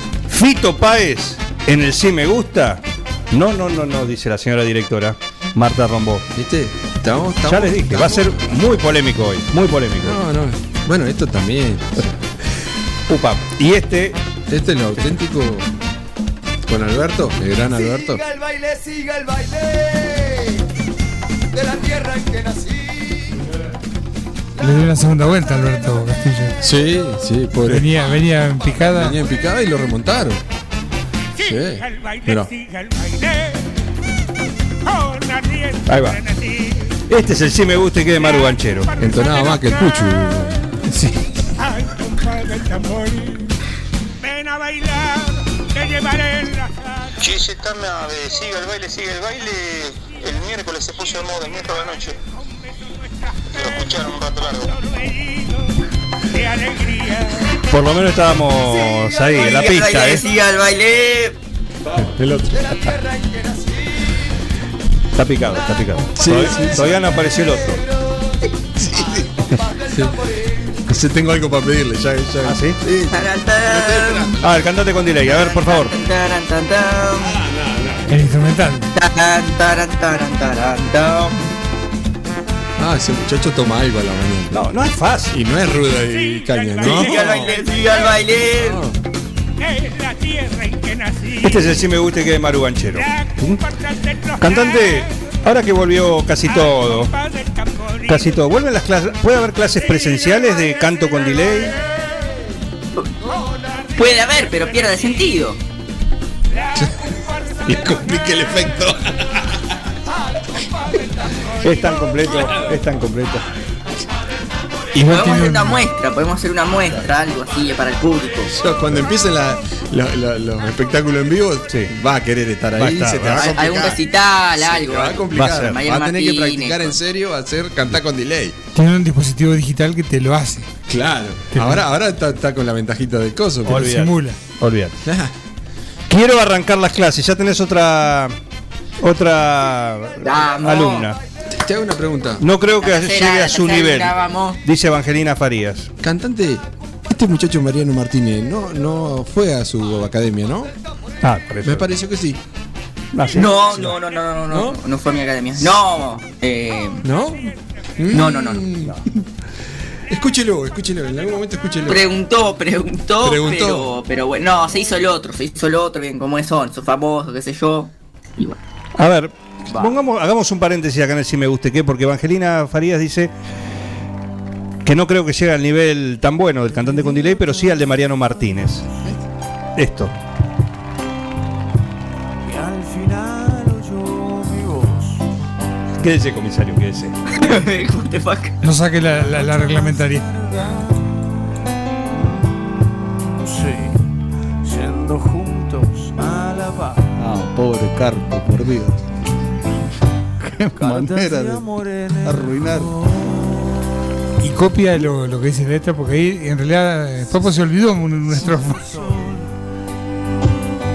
Fito Páez en el sí me gusta. No, no, no, no, dice la señora directora Marta Rombó. ¿Viste? Estamos- Ya estamos- les dije, va a ser estamos- muy polémico hoy, muy polémico. No, no. Bueno, esto también. Upa. Y este Este es lo auténtico. Con Alberto, el gran Alberto. el baile, siga el baile de la tierra en que nací. Le dio una segunda vuelta a Alberto Castillo. Sí, sí, pobre. Venía, venía en picada. Venía en picada y lo remontaron. Sí. Mirá. Ahí va. Este es el sí me gusta y que de Maru Ganchero. Entonaba más que el Puchu. Sí. Ay, compadre el tambor, ven a bailar, te llevaré en la cara. Che, ese tema de siga el baile, siga el baile, el miércoles se puso de moda, el miércoles a la noche. Lo escucharon un rato largo. de alegría. Por lo menos estábamos ahí, en la Siga el pista, baile, ¿eh? Siga el baile. El otro. Está picado, está picado. todavía, todavía no apareció el otro. Sí, tengo algo para pedirle, ya, ya. ¿Ah, sí? Taran, taran, Ah, el cantante con delay. A ver, por favor. taran, taran, Ah, taran, El instrumental. taran, taran, taran, taran, taran. Ah, ese muchacho toma algo a la mañana. No, no es fácil. Y no es ruda y caña, ¿no? Siga el baile, siga el baile. Es la tierra en que nací. Este es el sí me gusta y que de Maru Ganchero. La compadre del tambor, Cantante, ahora que volvió casi ay, todo, compadre el tambor, casi todo. ¿Vuelven las clases? ¿Puede haber clases presenciales de canto con delay? Puede haber, pero pierde sentido. Y complica el efecto. Es tan completo, es tan completo. Igual Podemos tiene hacer un- una muestra, podemos hacer una muestra, algo así para el público. Yo, cuando empiecen la- la- la- los espectáculos en vivo, Sí. va a querer estar ahí. Va a estar, se te va a va a Al- complicar. Algún recital, algo. Te va a Va a complicar. ser. Va a, Mayer tener que Martínez, practicar en con- serio, hacer cantar con delay. Tiene un dispositivo digital que te lo hace. Claro. Ahora, ahora está, está con la ventajita del coso. pero- Olvidate. simula. Olvídate. Quiero arrancar las clases. Ya tenés otra otra Vamos. alumna. Te hago una pregunta. No creo que La tercera, llegue a la su tercera, nivel. vamos. Dice Evangelina Farías. Cantante, este muchacho Mariano Martínez no, no fue a su academia, ¿no? Ah, pero Me pareció que sí. No, no, no, no, no, no, no fue a mi academia. No, eh, ¿No? Mm. no, no, no. no. Escúchelo, escúchelo, en algún momento escúchelo. Preguntó, preguntó, Preguntó. pero, pero bueno, no, se hizo el otro, se hizo el otro, bien, como es son, son famosos, qué sé yo. Y bueno, A ver, pongamos, hagamos un paréntesis acá en el si me guste qué, porque Evangelina Farías dice que no creo que llegue al nivel tan bueno del cantante con delay, pero sí al de Mariano Martínez. Esto. Y al final oyó mi voz. Quédese, comisario, quédese. what the fuck. No saque la, la, la reglamentaria. Sí, yendo juntos a la paz. Ah, pobre Carpo, por Dios. Qué manera Cartas de de amor en el arruinar. Y copia lo, lo que dice la letra, porque ahí en realidad eh, Papo se olvidó un, un estrofa.